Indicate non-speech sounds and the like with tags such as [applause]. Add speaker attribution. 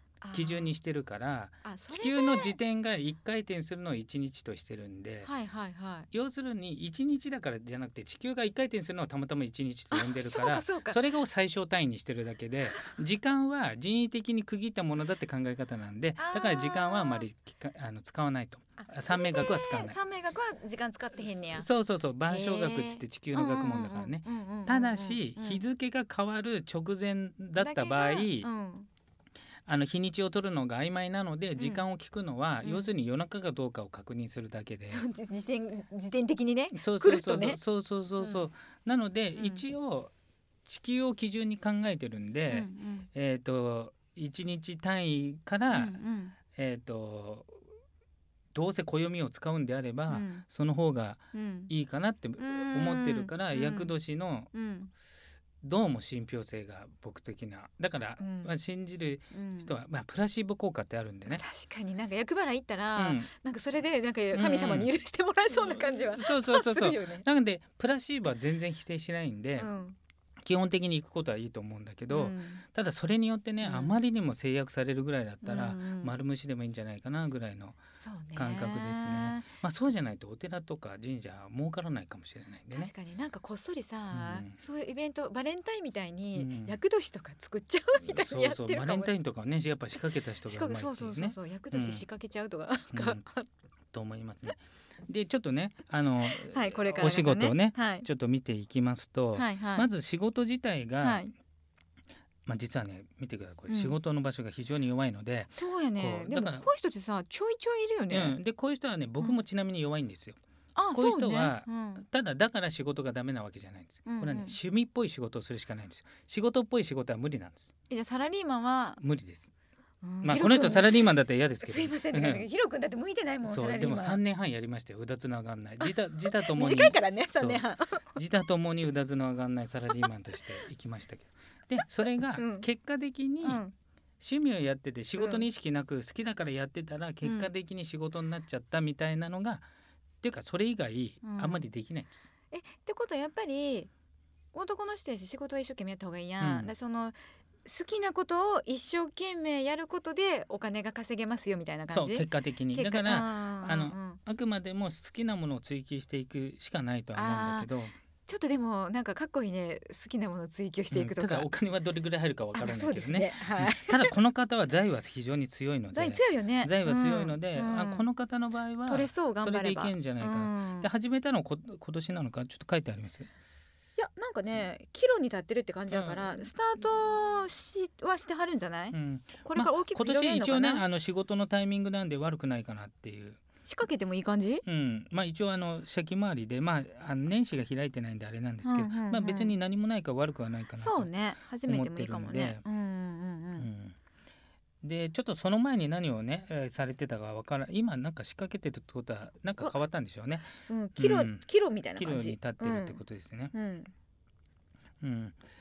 Speaker 1: あー
Speaker 2: 基準にしてるから
Speaker 1: あそれ
Speaker 2: 地球の自転が1回転するのを1日としてるんで、
Speaker 1: はいはいはい
Speaker 2: 要するに1日だからじゃなくて地球が1回転するのをたまたま1日と呼んでるか
Speaker 1: そう
Speaker 2: ら
Speaker 1: かそうか
Speaker 2: それを最小単位にしてるだ
Speaker 1: [laughs]
Speaker 2: けで時間は人為的に区切ったものだって考え方なんでだから時間はあまりきかあの使わないと
Speaker 1: あ
Speaker 2: 三名学は使わない。
Speaker 1: 三名学は時間使ってへんねや
Speaker 2: そうそうそう万象学って言って地球の学問だからね、
Speaker 1: うんうんうんうんうんうん
Speaker 2: ただし
Speaker 1: うん
Speaker 2: 日付が変わる直前だった場合、
Speaker 1: だけがうん [laughs]
Speaker 2: あの日にちを取るのが曖昧なので時間を聞くのは、
Speaker 1: うん
Speaker 2: 要するに夜中かどうかを確認するだけで、
Speaker 1: そうじ時点時点的にね
Speaker 2: そうそう
Speaker 1: 来る
Speaker 2: そ
Speaker 1: と
Speaker 2: う、
Speaker 1: ね
Speaker 2: そうそうそうそう、なので、
Speaker 1: うん
Speaker 2: 一応地球を基準に考えてるん
Speaker 1: う
Speaker 2: で、
Speaker 1: ん
Speaker 2: えっ、と1日単位から、
Speaker 1: うんうん
Speaker 2: えっ、とどうせ暦を使うんであれば、
Speaker 1: うん
Speaker 2: その方が
Speaker 1: うん
Speaker 2: いいかなって思ってるから
Speaker 1: うん
Speaker 2: 厄年の
Speaker 1: うん
Speaker 2: どうも信憑性が僕的なだから、
Speaker 1: うん
Speaker 2: まあ、信じる
Speaker 1: うん
Speaker 2: 人は、まあ、プラシーボ効果ってあるんでね。
Speaker 1: 確かになんか役払い行った
Speaker 2: う
Speaker 1: ら
Speaker 2: ん、
Speaker 1: なんかそれでなんか神様に許してもらえそうな感じは
Speaker 2: そうそうそう
Speaker 1: [laughs] す
Speaker 2: そう
Speaker 1: るよね
Speaker 2: なのでプラシーボは全然否定しないんで、
Speaker 1: うん
Speaker 2: 基本的に行くことはいいと思うんだけ
Speaker 1: う
Speaker 2: ど、
Speaker 1: ん
Speaker 2: ただそれによってね、
Speaker 1: うん
Speaker 2: あまりにも制約されるぐらいだったら、
Speaker 1: うんうん
Speaker 2: 丸虫でもいいんじゃないかなぐらいの、
Speaker 1: そうね
Speaker 2: 感覚ですねまあ、そうじゃないとお寺とか神社は儲からないかもしれないんでね
Speaker 1: 確。かになんかこっそりさ
Speaker 2: うん
Speaker 1: そういうイベントバレンタインみたいうに
Speaker 2: ん
Speaker 1: 厄年とか作っちゃうみたいに
Speaker 2: そ
Speaker 1: やっ
Speaker 2: う
Speaker 1: て
Speaker 2: そ
Speaker 1: る
Speaker 2: う
Speaker 1: か
Speaker 2: バレン
Speaker 1: も
Speaker 2: タインとかはねやっぱ仕掛けた人
Speaker 1: しか
Speaker 2: がうま
Speaker 1: も
Speaker 2: いってい
Speaker 1: そう
Speaker 2: ね
Speaker 1: そうそうそう厄年仕掛けちゃうとかなんか
Speaker 2: と思いますね。でちょっとねあの、
Speaker 1: はいこれから
Speaker 2: お
Speaker 1: が
Speaker 2: 仕事をね
Speaker 1: はい
Speaker 2: ちょっと見ていきますと、
Speaker 1: はいはい
Speaker 2: まず仕事自体が、
Speaker 1: はい
Speaker 2: まあ、実はね見てくださいこれ、
Speaker 1: うん
Speaker 2: 仕事の場所が非常に弱いので、
Speaker 1: そうやね
Speaker 2: こう
Speaker 1: でも
Speaker 2: だ
Speaker 1: こ
Speaker 2: から
Speaker 1: ういう人ってさちょいちょいいるよね、
Speaker 2: うん、でこういう人はね僕もちなみに弱いんですよ。
Speaker 1: あ
Speaker 2: こういう人は
Speaker 1: そうねうん
Speaker 2: ただだから仕事がダメなわけじゃないんです。こ
Speaker 1: うんうん
Speaker 2: れはね趣味っぽい仕事をするしかないんですよ。仕事っぽい仕事は無理なんです。
Speaker 1: えじゃあサラリーマンは、
Speaker 2: 無理です。
Speaker 1: うん
Speaker 2: まあ
Speaker 1: ヒロ
Speaker 2: この人
Speaker 1: 君
Speaker 2: サラリーマンだったら嫌ですけど。
Speaker 1: すいませんって
Speaker 2: う
Speaker 1: か
Speaker 2: ん
Speaker 1: ヒロ君だって向いてないもんサ
Speaker 2: そ
Speaker 1: ラ
Speaker 2: う
Speaker 1: リ
Speaker 2: で
Speaker 1: ー
Speaker 2: も
Speaker 1: マ
Speaker 2: 3
Speaker 1: ン
Speaker 2: 年半やりましたようだつの上がんない
Speaker 1: [laughs]
Speaker 2: 自他自他ともに
Speaker 1: 短いからね
Speaker 2: そう
Speaker 1: 3年半
Speaker 2: 自他ともにうだつの上がんないサラリーマンとして行きましたけどでそれが
Speaker 1: うん
Speaker 2: 結果的に
Speaker 1: うん
Speaker 2: 趣味をやってて仕事に意識なく好きだからやってたら結果的に仕事になっちゃったみたいなのが、っていうかそれ以外
Speaker 1: うん
Speaker 2: あんまりできないんです。
Speaker 1: えってことはやっぱり男の人やし仕事は一生懸命やった方がいいやん、だ
Speaker 2: うん
Speaker 1: からその好きなことを一生懸命やることでお金が稼げますよみたいな
Speaker 2: そ
Speaker 1: 感
Speaker 2: う
Speaker 1: じ
Speaker 2: 結果的に
Speaker 1: 結
Speaker 2: だ
Speaker 1: 果
Speaker 2: から
Speaker 1: あ
Speaker 2: あ
Speaker 1: の
Speaker 2: のあくまでも好きなものを追求していくしかないとは思うんだけど
Speaker 1: ちょっとでもなんかかっこいいね好きなものを追求していくと
Speaker 2: うん
Speaker 1: か、
Speaker 2: ただお金はどれぐらい入るかわ
Speaker 1: あま
Speaker 2: から
Speaker 1: あ
Speaker 2: ない
Speaker 1: そう
Speaker 2: け
Speaker 1: で
Speaker 2: ど
Speaker 1: す
Speaker 2: ね
Speaker 1: ねはい、
Speaker 2: うんただこの方は財は非常に強いので
Speaker 1: 財強いよね
Speaker 2: 財は強いので、
Speaker 1: うん
Speaker 2: あこの方の場合は
Speaker 1: 取れそう頑
Speaker 2: そ
Speaker 1: 張
Speaker 2: れで
Speaker 1: れ
Speaker 2: い
Speaker 1: ば
Speaker 2: けんじゃないかな、
Speaker 1: うん
Speaker 2: で始めたのこ今年なのかちょっと書いてあります
Speaker 1: いやなんかね岐路に立ってるって感じやから、スタートしはしてはるんじゃない、
Speaker 2: うん、
Speaker 1: これから大きく
Speaker 2: まあ
Speaker 1: 広げる
Speaker 2: 今
Speaker 1: の
Speaker 2: 年一応
Speaker 1: か
Speaker 2: ね
Speaker 1: な、
Speaker 2: あの仕事のタイミングなんで悪くないかなっていう、
Speaker 1: 仕掛けてもいい感じ
Speaker 2: うんまあ、一応あの先回りで、まあ、あの年始が開いてないんであれなんですけど、
Speaker 1: うんうんうん
Speaker 2: まあ、別に何もないから悪くはないかなと
Speaker 1: そうね初めてもいいかもねうんうんう
Speaker 2: う
Speaker 1: う
Speaker 2: ん
Speaker 1: ん
Speaker 2: んでちょっとその前に何をねえーされてたかわから今なんか仕掛けてるってことはなんか変わったんでしょうね
Speaker 1: うん岐路
Speaker 2: うん
Speaker 1: 岐路みたいな
Speaker 2: 岐路
Speaker 1: 感
Speaker 2: に
Speaker 1: じ
Speaker 2: 立ってるってことですね、
Speaker 1: とうん
Speaker 2: うん、